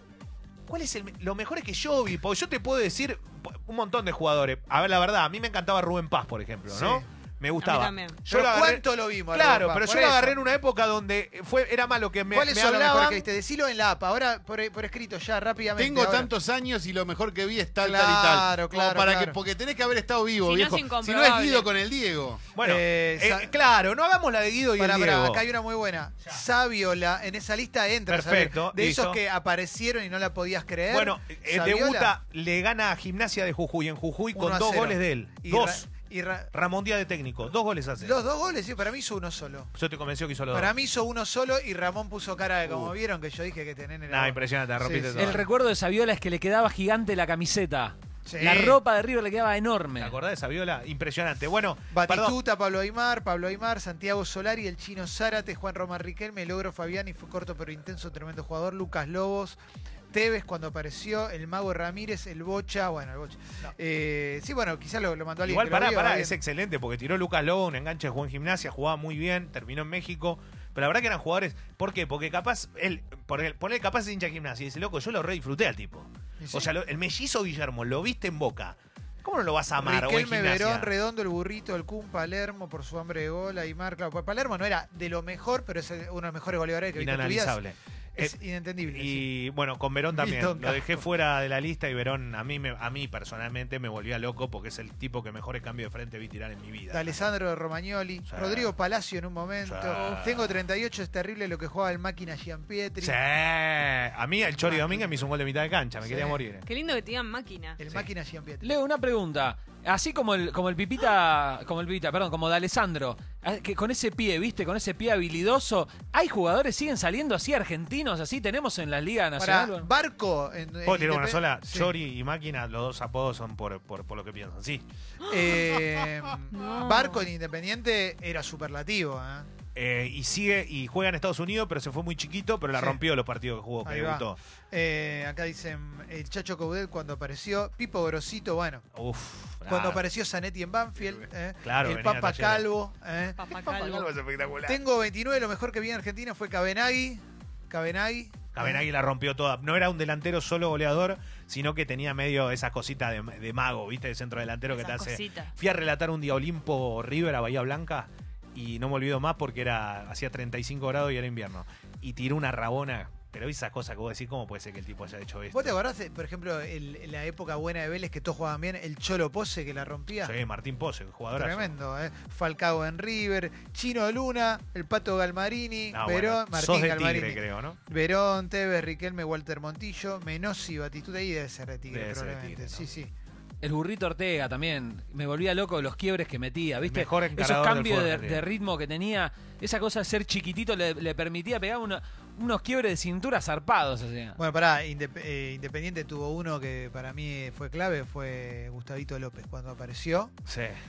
¿Cuál es el, me- lo mejor es que yo vi? Porque yo te puedo decir po- un montón de jugadores. A ver, la verdad, a mí me encantaba Rubén Paz, por ejemplo, ¿no? Sí. Me gustaba. A mí también. Yo Pero lo agarré- ¿Cuánto lo vimos? claro, Rafa? pero yo Por lo eso. agarré en una época donde fue, era malo que me, ¿Cuál me es lo mejor hablaban. que viste? Decilo en la APA. Ahora por, por escrito, ya rápidamente. Tengo ahora. tantos años y lo mejor que vi es tal, tal y tal. Claro, Como claro, para claro. Que, porque tenés que haber estado vivo, Si no es viejo. si no es incomprobable. Guido con el Diego. Bueno, Eh, eh, sa- claro, no hagamos la de Guido y Pará, el pará, Diego. acá hay una muy buena. Saviola, en esa lista entra. Perfecto, Saviola. De listo. esos que aparecieron y no la podías creer. Bueno, eh, Saviola, debuta, le gana a Gimnasia de Jujuy en Jujuy 1 con a dos 0. goles de él. Y dos. Ra- y Ra- Ramón Díaz de técnico. Dos goles hace. los dos goles, sí, para mí hizo uno solo. Yo te convenció que hizo los Para dos. mí hizo uno solo y Ramón puso cara de como vieron que yo dije que tenés en Nah, impresionante, rompiste Sí, sí. todo. El recuerdo de Saviola es que le quedaba gigante la camiseta. Sí. La ropa de River le quedaba enorme. ¿Te acordás de esa viola? Impresionante. Bueno, perdón. Batistuta, Pablo Aymar, Pablo Aymar, Santiago Solari, el chino Zárate, Juan Román Riquelme, Logro Fabiani, fue corto pero intenso, tremendo jugador, Lucas Lobos, Tevez cuando apareció, el Mago Ramírez, el Bocha, bueno, el Bocha. Eh, sí, bueno, quizás lo, lo mandó alguien. Igual, que lo pará, vio, pará, alguien. es excelente porque tiró Lucas Lobo un enganche, jugó en gimnasia, jugaba muy bien, terminó en México. Pero la verdad que eran jugadores. ¿Por qué? Porque capaz, él, por el, poner capaz es hincha de gimnasia y dice, loco, yo lo re disfruté al tipo. Y sí. O sea, lo- el mellizo Guillermo, lo viste en boca. ¿Cómo no lo vas a amar? o en Riquelme, gimnasia? Verón, Redondo, el Burrito, el Kun, Palermo por su hambre de gol, Aymar, claro, pues Palermo no era de lo mejor, pero es uno de los mejores goleadores que viste en tu vida. Inanalizable. Es, Eh, es inentendible. sí. Y bueno, con Verón también. Milton Lo dejé Casco. fuera de la lista y Verón a mí, me- a mí personalmente me volvía loco porque es el tipo que mejores cambio de frente vi tirar en mi vida. De Alessandro Romagnoli, Sí. Rodrigo Palacio en un momento. Sí. Tengo 38, es terrible lo que jugaba el máquina Gianpietri. Sí. A mí el Chori Domínguez me hizo un gol de mitad de cancha, me Sí. quería morir. Qué lindo que te digan máquina. El Sí. máquina Gianpietri. Leo, una pregunta. Así como el, como el Pipita, como el Pipita, perdón, como de Alessandro, que con ese pie, ¿viste? Con ese pie habilidoso, hay jugadores siguen saliendo así argentinos, así tenemos en la Liga Para Nacional. bueno. Barco. En, ¿Puedo en tirar una Independ- sola? Sí. Chori y Máquina, los dos apodos son por, por, por lo que piensan. Sí. Eh, No. Barco en Independiente era superlativo. ¿eh? Eh, y sigue y juega en Estados Unidos, pero se fue muy chiquito, pero la Sí. rompió los partidos que jugó, que Ahí va. debutó. Eh, acá dicen el Chacho Caudel cuando apareció. Pipo Grosito, bueno. Uf. Cuando nada. apareció Zanetti en Banfield. ¿eh? Claro, el venía Papa a Talleres. Calvo. ¿eh? Papá Calvo. Es espectacular. Tengo 29, lo mejor que vi en Argentina fue Cabenagui. Cabenagui. Cabenagui la rompió toda. No era un delantero solo goleador, sino que tenía medio esas cositas de, de mago, ¿viste? De centro delantero que te Esas hace. cositas. Fui a relatar un día Olimpo River a Bahía Blanca y no me olvido más porque era hacía 35 grados y era invierno. Y tiró una rabona. Pero esas cosas que vos decís, ¿cómo puede ser que el tipo haya hecho esto? ¿Vos te acordás, de, por ejemplo, el- la época buena de Vélez que todos jugaban bien? El Cholo Pose que la rompía. Sí, Martín Pose, jugador. Tremendo, ¿eh? Falcao en River, Chino Luna, el Pato Galmarini, Verón, sos Martín de Galmarini. Tigre, creo, ¿no? Verón, Tevez, Riquelme, Walter Montillo, Menossi, Batistuta, ahí debe ser de Tigre, Debe ser de probablemente. Tigre, ¿no? Sí, sí. El burrito Ortega también. Me volvía loco los quiebres que metía, Ah, ¿viste? mejor encarador Esos del cambios fútbol de, argentino. de ritmo que tenía. Esa cosa de ser chiquitito le, le permitía pegar una, unos quiebres de cintura zarpados. O sea. Bueno, pará, Indep- eh, Independiente tuvo uno que para mí fue clave, fue Gustavito López cuando apareció. Sí.